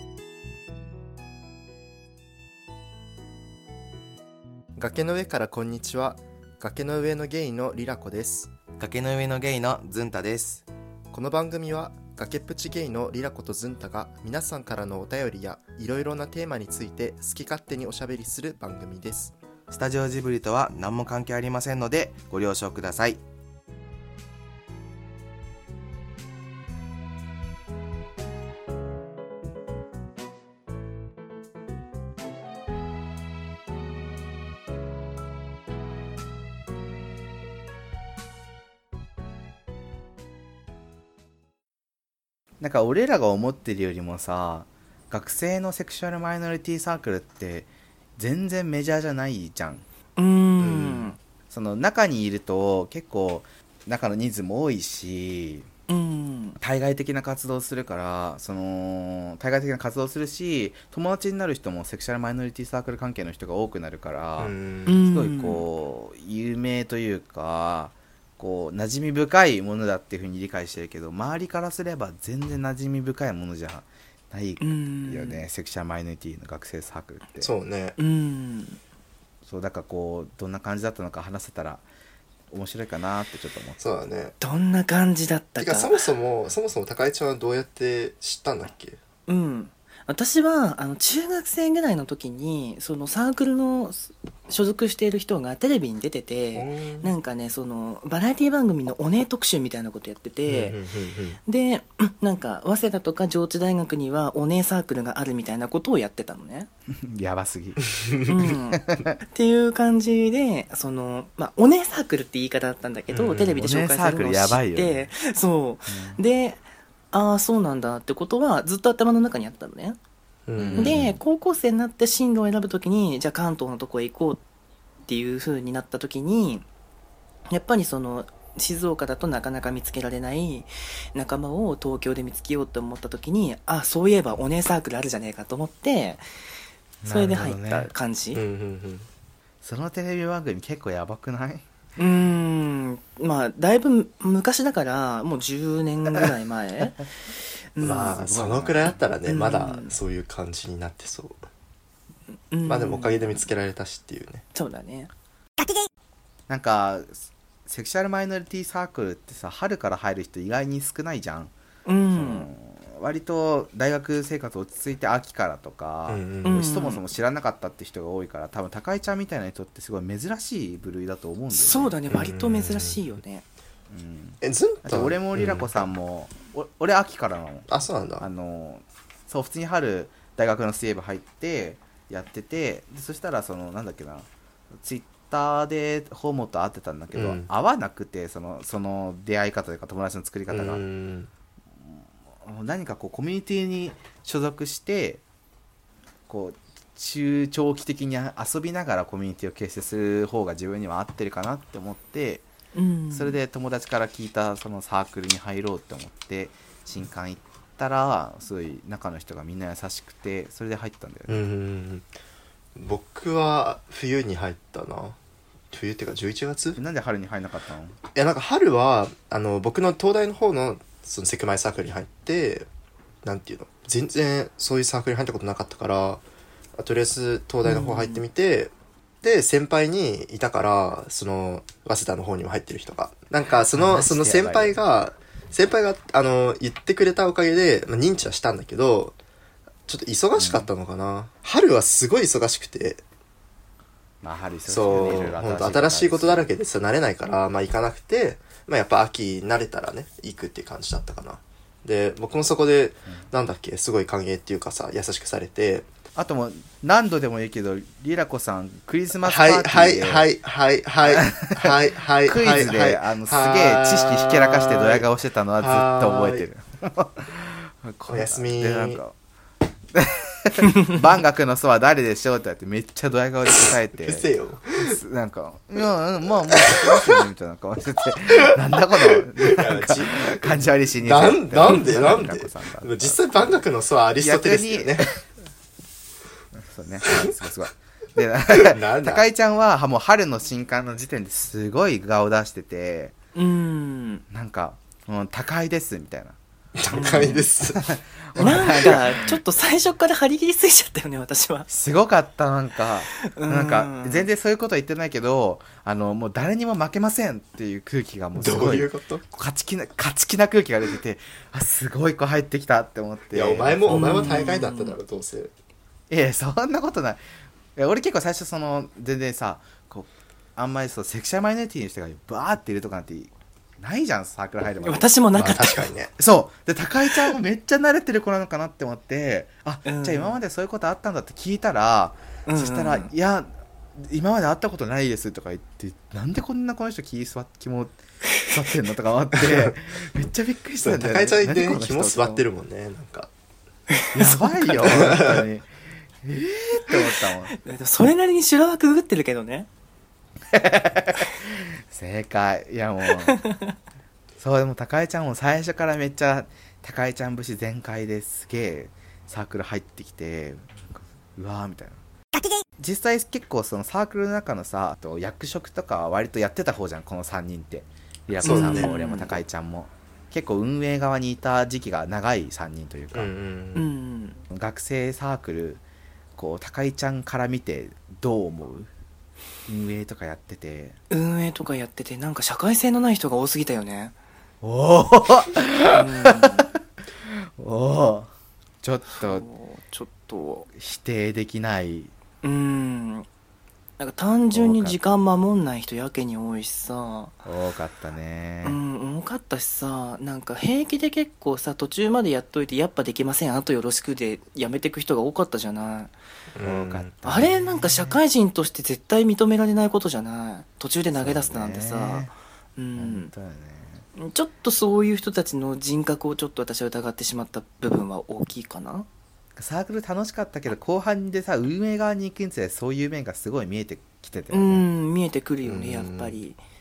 崖の上からこんにちは崖の上のゲイのリラコです崖の上のゲイのズンタです。この番組は崖っぷちゲイのリラコとズンタが皆さんからのお便りやいろいろなテーマについて好き勝手におしゃべりする番組ですスタジオジブリとは何も関係ありませんのでご了承ください。なんか俺らが思ってるよりもさ学生のセクシュアルマイノリティサークルって全然メジャーじゃないじゃんうーんその中にいると結構中の人数も多いしうん対外的な活動をするからその対外的な活動をするし友達になる人もセクシャルマイノリティサークル関係の人が多くなるから、んすごいこう有名というかこう馴染み深いものだっていうふうに理解してるけど周りからすれば全然馴染み深いものじゃないよううんね、セクシャルマイノリティの学生サークルって。そうねうんそうだからこうどんな感じだったのか話せたら面白いかなってちょっと思ってそうだねどんな感じだったてかかそもそもそもそも高井ちゃんはどうやって知ったんだっけうん私はあの中学生ぐらいの時にそのサークルのす所属している人がテレビに出ててななんかねそのバラエティ番組のお姉特集みたいなことやってて、で なんか早稲田とか上智大学にはお姉サークルがあるみたいなことをやってたのね、 やばすぎ うん、っていう感じでその、まあ、お姉サークルって言い方だったんだけど、うんテレビで紹介するのを知お姉サークルやばっいよて、ねそうでああそうなんだってことはずっと頭の中にあったのね、うんで高校生になって進路を選ぶときにじゃあ関東のとこへ行こうっていう風になったときにやっぱりその静岡だとなかなか見つけられない仲間を東京で見つけようと思ったときにあそういえばお姉サークルあるじゃねえかと思ってそれで入っなるほどたね感じ、そのテレビ番組結構やばくないうーんまあだいぶ昔だからもう10年ぐらい前、う んまあすごそいなのくらいだったらねうんまだそういう感じになってそううんまあでもおかげで見つけられたしっていうねそうだねなんかセクシャルマイノリティサークルってさ春から入る人意外に少ないじゃん、うそんの割と大学生活落ち着いて秋からとか、うんうんそもそも知らなかったって人が多いから多分高井ちゃんみたいな人ってすごい珍しい部類だと思うんだよねそうだね割と珍しいよねうんえずんだって俺もりらこさんも、お俺秋からなのあそうなんだあのそう普通に春大学の水泳部入ってやっててでそしたらそのなんだっけなツイッターでホモと会ってたんだけど、うん会わなくてそのその出会い方というか友達の作り方が、うん何かこうコミュニティに所属してこう中長期的に遊びながらコミュニティを形成する方が自分には合ってるかなって思って、うんそれで友達から聞いたそのサークルに入ろうって思って新刊行ったらすごい中の人がみんな優しくてそれで入ったんだようね、ん僕は冬に入ったな冬っていうか11月なんで春に入んなかったいのやなんか春はあの僕の東大の方のそのセクマイサークルに入ってなんていうの全然そういうサークルに入ったことなかったからあとりあえず東大の方入ってみて、で先輩にいたからその早稲田の方にも入ってる人がなんかそマのジそのでや先ばい輩が先輩があの言ってくれたおかげで、まあ、認知はしたんだけどちょっと忙しかったのかな、春はすごい忙しくてまあ春忙しいよねそう、いろいろ本当新しいことだらけけでさ、慣れないから、まあ行かなくて、まあやっぱ秋慣れたらね、行くっていう感じだったかな。で、僕もそこで、なんだっけ、すごい歓迎っていうかさ、優しくされて、あともう何度でもいいけどりらこさんクリスマスパはい、ーティはーい、で、はい、はい、はい、はい、はい、 クイズで、はいあのすげえ知識ひけらかしてドヤ。顔 してたのはずっと覚えてる おやすみでなんか「万学の祖は誰でしょう?」って言ってめっちゃドヤ顔で答えうてるせえよなんか「いやうんまあもう知ってますよね」みたいな顔してて「なんだこのなんかいやち感じ悪いし になんなんでなんでかこさんだ実際万学の祖はアリストテレスだよねそうね。すごいすごい。で、なんだ高井ちゃんは、はもう春の新刊の時点ですごい顔出してて、うん。なんか、うん、高井です、みたいな。高い ですなんか、ちょっと最初から張り切りすぎちゃったよね、私は。すごかった、なんか。うんなんか、全然そういうことは言ってないけど、あの、もう誰にも負けませんっていう空気がもうすどごうい、いうこと勝ち気な、勝ち気な空気が出てて、あ、すごい子入ってきたって思って。いやお前もうんお前も大会だっただろどうせいやそんなことないいや俺結構最初その全然さこうあんまりそうセクシャルマイノリティの人がバーっているとかなんてないじゃんサークル入るまで私もまあなかった。確かにねそうで高井ちゃんもめっちゃ慣れてる子なのかなって思ってあ、うんじゃあ今までそういうことあったんだって聞いたら、うんうんそしたら「いや今まで会ったことないです」とか言ってなんでこんなこの人気座っ気も座ってんのとか思って めっちゃびっくりしそたうんだよ高ねいちゃんい何てこの人肝座ってるもんねなんかやばいよ本当にえーって思ったもんでもそれなりに修羅はくぐってるけどね。正解いやもうそうでも高井ちゃんも最初からめっちゃ高井ちゃん節全開ですげえサークル入ってきてうわーみたいな実際結構そのサークルの中のさあと役職とかは割とやってた方じゃんこの3人ってリアコさんそうだねも俺も高井ちゃんも、結構運営側にいた時期が長い3人といううか、うんん。学生サークルこう高井ちゃんから見てどう思う運営とかやってて運営とかやってて、なんか社会性のない人が多すぎたよね。おおうん。おおちょっとそうちょっと、否定できないうん。なんか単純に時間守んない人やけに多いしさ。多かったねうん、多かったしさ、なんか平気で結構さ、途中までやっといて、やっぱできません、あとよろしくでやめてく人が多かったじゃない。うん多かったあれなんか社会人として絶対認められないことじゃない途中で投げ出すなんてそさうねう、本ん、当だねちょっとそういう人たちの人格をちょっと私は疑ってしまった部分は大きいかなサークル楽しかったけど後半でさ運営側に行くにつれそういう面がすごい見えてきてて、うん見えてくるようんねやっぱり